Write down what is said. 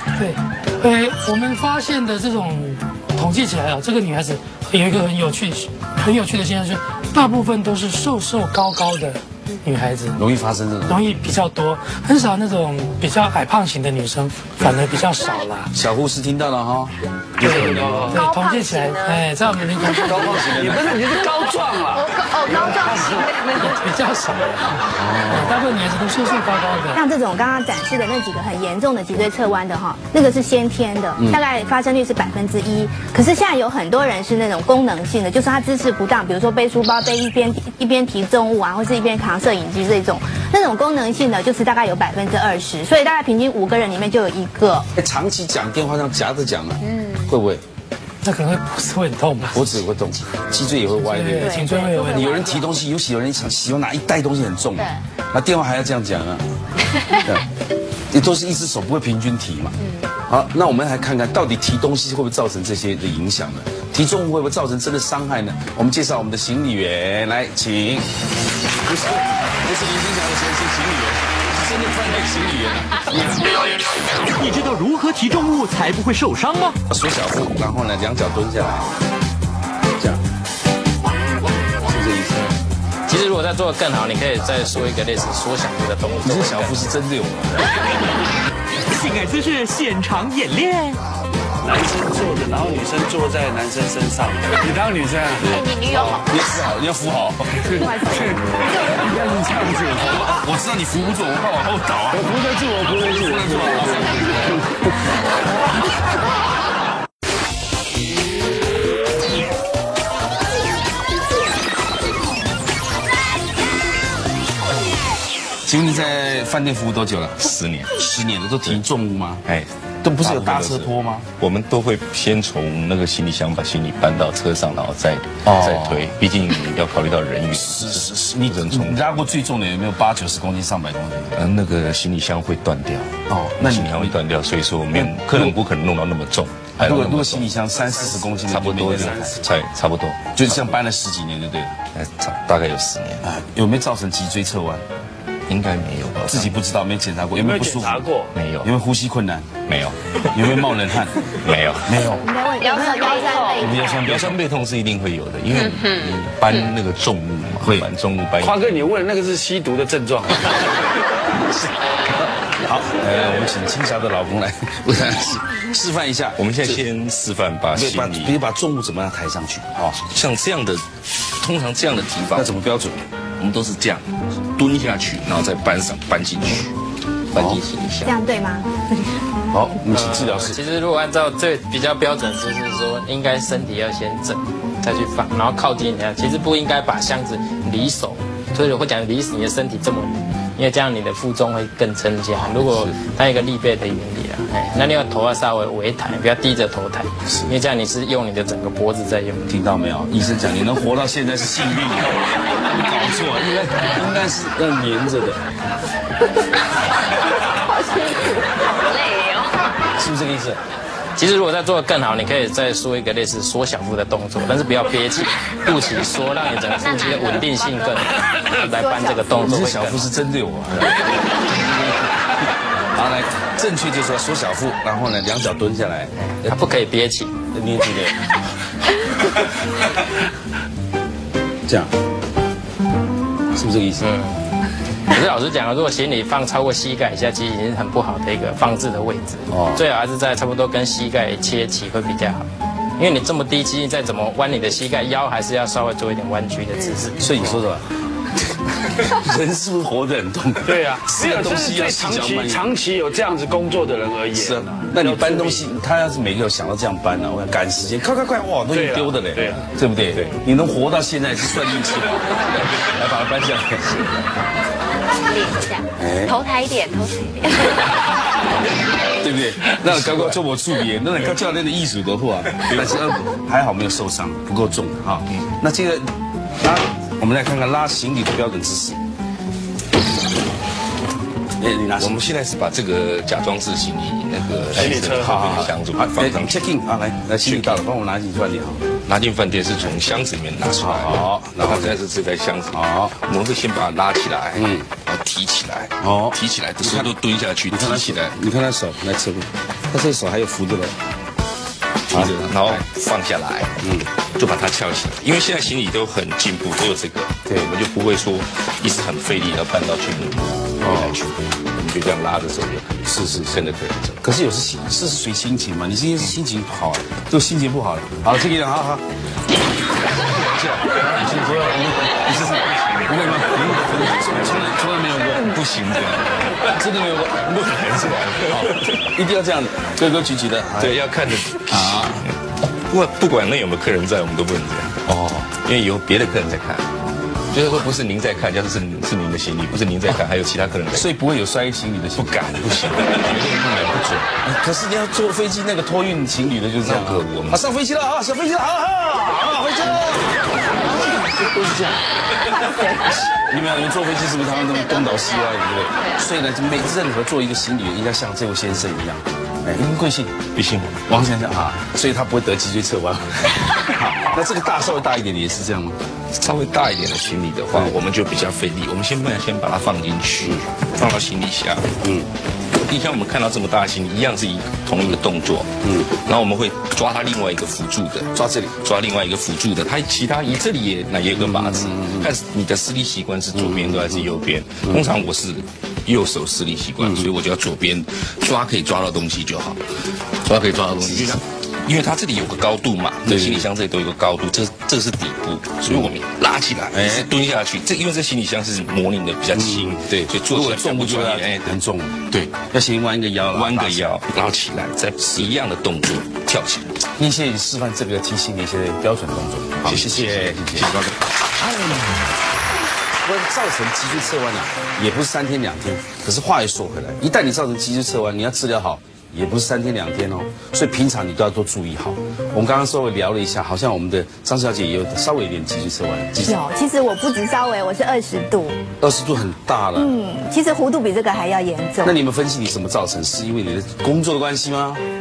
对，呃，我们发现的这种统计起来啊，这个女孩子有一个很有趣、很有趣的现象，就是大部分都是瘦瘦高高的女孩子，容易发生这种。容易比较多，很少那种比较矮胖型的女生，反而比较少啦。小护士听到了哈，对，统计起来，哎，在我们临床中高胖型的你男不是你是高壮啊，比较少，哎大部分女孩子都瘦瘦高高的。像这种刚刚展示的那几个很严重的脊椎侧弯的哈，那个是先天的，嗯大概发生率是百分之一。可是现在有很多人是那种功能性的，就是他姿势不当，比如说背书包、背一边一边提重物啊，或是一边扛摄影机这种，那种功能性的就是大概有百分之二十，所以大概平均五个人里面就有一个。哎长期讲电话上夹着讲啊，嗯，会不会那可能会脖子会很痛吧？脖子也会动，脊椎也会歪，对不对？颈椎会有问你题。有人提东西，尤其有人想喜欢拿一袋东西很重，那电话还要这样讲啊，对啊也都是一只手不会平均提嘛。好，那我们来看看到底提东西会不会造成这些的影响呢？提重物会不会造成真的伤害呢？我们介绍我们的行李员来，请。不是不是林青霞的钱，是行李员，真的在那个行李员啊。你知道如何提重物才不会受伤吗？缩小腹，然后呢，两脚蹲下来，这样，是这意思吗。其实如果再做的更好，你可以再说一个类似缩小腹的动你作。这小腹是真的有吗？性爱姿势现场演练。男生坐着，然后女生坐在男生身上，你当女生啊？哎，你女友好你要扶好，你要扶好。应该是这样子，我知道你扶不住，我怕往后倒啊。我扶得住，我扶得住，我扶得住。请问你在饭店服务多久了？十年，十年了，都提重物吗？哎，都不是有大车坡吗？我们都会先从那个行李箱把行李搬到车上，然后再、哦再推，毕竟要考虑到人员。是是是，你人你重，拉过最重的有没有八九十公斤、上百公斤？呃，那个行李箱会断掉。哦那你嗯行李箱会断掉，所以说我们客人不可能弄到那么重。啊还如要果如那果么行重李箱三四十公斤的，差不多就就没人才差不多，就像搬了十几年就对了。呃，差大概有十年，啊，有没有造成脊椎侧弯？应该没有吧？自己不知道，没检查过，有有没没有有不检舒服？查过？没有有没有呼吸困难？没有啊有没有冒冷汗？ 没有。没有。你在问有没有腰酸背痛？腰酸腰酸背痛是一定会有的，嗯因为你搬那个重物嘛，会搬重物搬。花哥，你问的那个是吸毒的症状。好，呃，我们请青霞的老公来为大家示示范一下。我们现在这先示范把对行把李比如把重物怎么样抬上去？哦，像这样的，通常这样的提法那，怎么标准？我们都是这样蹲下去，然后再搬上搬进去，搬进行李这箱。样对吗？嗯好，我们请治疗师。其实如果按照最比较标准，就是说应该身体要先正，再去放，然后靠近一下。其实不应该把箱子离手，所以我会讲离你的身体这么远，因为这样你的负重会更增加。哦如果它有一个力背的原理啊，哎，那另外头要稍微微抬，不要低着头抬，因为这样你是用你的整个脖子在用力。听到没有？医生讲你能活到现在是幸运的，你搞错，应该应该是要粘着的，累哦。是不是这个意思？其实如果再做的更好，你可以再说一个类似缩小腹的动作，但是不要憋气，肚脐缩，让你整个腹肌的稳定性更好。来搬这个动你作这会小更腹好。是真的有啊。 好，来，正确就是要缩小腹，然后呢，两脚蹲下来，它不可以憋气，捏住脸，这样，是不是这个意思？嗯可是老实讲，啊如果行李放超过膝盖以下，其实已经是很不好的一个放置的位置。哦哦，最好还是在差不多跟膝盖切齐会比较好，因为你这么低，其实你再怎么弯你的膝盖，腰还是要稍微做一点弯曲的姿势。嗯所以你说什么？ 人是不是活得很 痛苦？对啊，吃没有，的这东是西要对细长嚼慢期咽。长期有这样子工作的人而言。是啊，那你搬东西，他要是每个有想到这样搬呢、啊，我想赶时间，快快快，哇，东西对啊丢的嘞，对啊不对？对，你能活到现在是算运气了， 来把它搬 下来。头抬一点，头抬一点。对不对？那刚刚做我助啊理，那个教练的艺术的话，但是呃还好没有受伤，不够重哈。嗯那这个拉，我们来看看拉行李的标准姿势。哎，你拿我行们李现在是把这个假装是行李那个行李车行李箱子好，放哎上去， check in 啊，来来，行李到了，帮我拿进去饭店好。拿进饭店是从箱子里面拿出来，好然后再是这袋箱子，好，我们会先把它拉起来，哦嗯嗯，然后提起来，好提起来，手都蹲下去，你看提他起手来，，你看他手，来这边，他这手还有扶着嘞，提着啊然后放下来，嗯，就把它翘起来。因为现在行李都很进步，都有这个，对我们就不会说一直很费力要搬到去回来哦去，我们就这样拉着走就可以。是是，真的可以走。可是有时心是随心情嘛，你今天是心情好，就心情不好了。啊好，这个人，好好。这样，你先不要，你是不会吗？从从来从来没有过，不行的，真的没有过，不可能是吧？好，一定要这样子，规规矩矩的。哎对，，要看着啊。不管不管那有没有客人在，我们都不能这样哦，因为有别的客人在看，就是说不是您在看，要是是您是您的行李，不是您在看，还有其他客人在看，哦所以不会有摔行李的不情敢不行，绝对不能不准。况。可是你要坐飞机那个托运情侣的就是这样啊。那个我们啊上飞机了啊，小飞机了，好好好，回家了。都是这样。你们你们坐飞机是不啊是他们都东倒西歪，对不对？所以呢，就没任何做一个行李员应该像这位先生一样，哎，您贵姓？毕竟王先生啊，所以他不会得脊椎侧弯。好，那这个大稍微大一点的也是这样吗？嗯稍微大一点的行李的话，我们就比较费力。我们先不然先把它放进去，放到行李箱。嗯，你像我们看到这么大的行李，一样是一同一个动作。嗯，然后我们会抓它另外一个辅助的，抓这里抓另外一个辅助的，它其他一这里也那也有个码嗯子，看你的施力习惯是左边多还是右边。通常我是右手施力习嗯惯，所以我就要左边抓可以抓到东西就好，抓可以抓到东西，就像。因为它这里有个高度嘛，对，行李箱这里都有个高度，这这是底部，所以我们拉起来，哎，蹲下去。这因为这行李箱是模拟的比较轻，对，所以坐嗯起来如果重不不重重要要？，哎，很重。对，要先弯个腰，弯个。腰，然后起来，再一样的动作跳起来。您现在示范这个提醒你一些标准动作。好，谢谢，谢谢。高总。不过造成脊椎侧弯啊，也不是三天两天。可是话又说回来，一旦你造成脊椎侧弯，你要治疗好，也不是三天两天哦。所以平常你都要多注意好。我们刚刚稍微聊了一下，好像我们的张小姐也有稍微有点脊椎侧弯，脊有，哦其实我不止稍微，我是二十度，二十度很大了。嗯，其实弧度比这个还要严重那。你们分析你怎么造成？是因为你的工作的关系吗？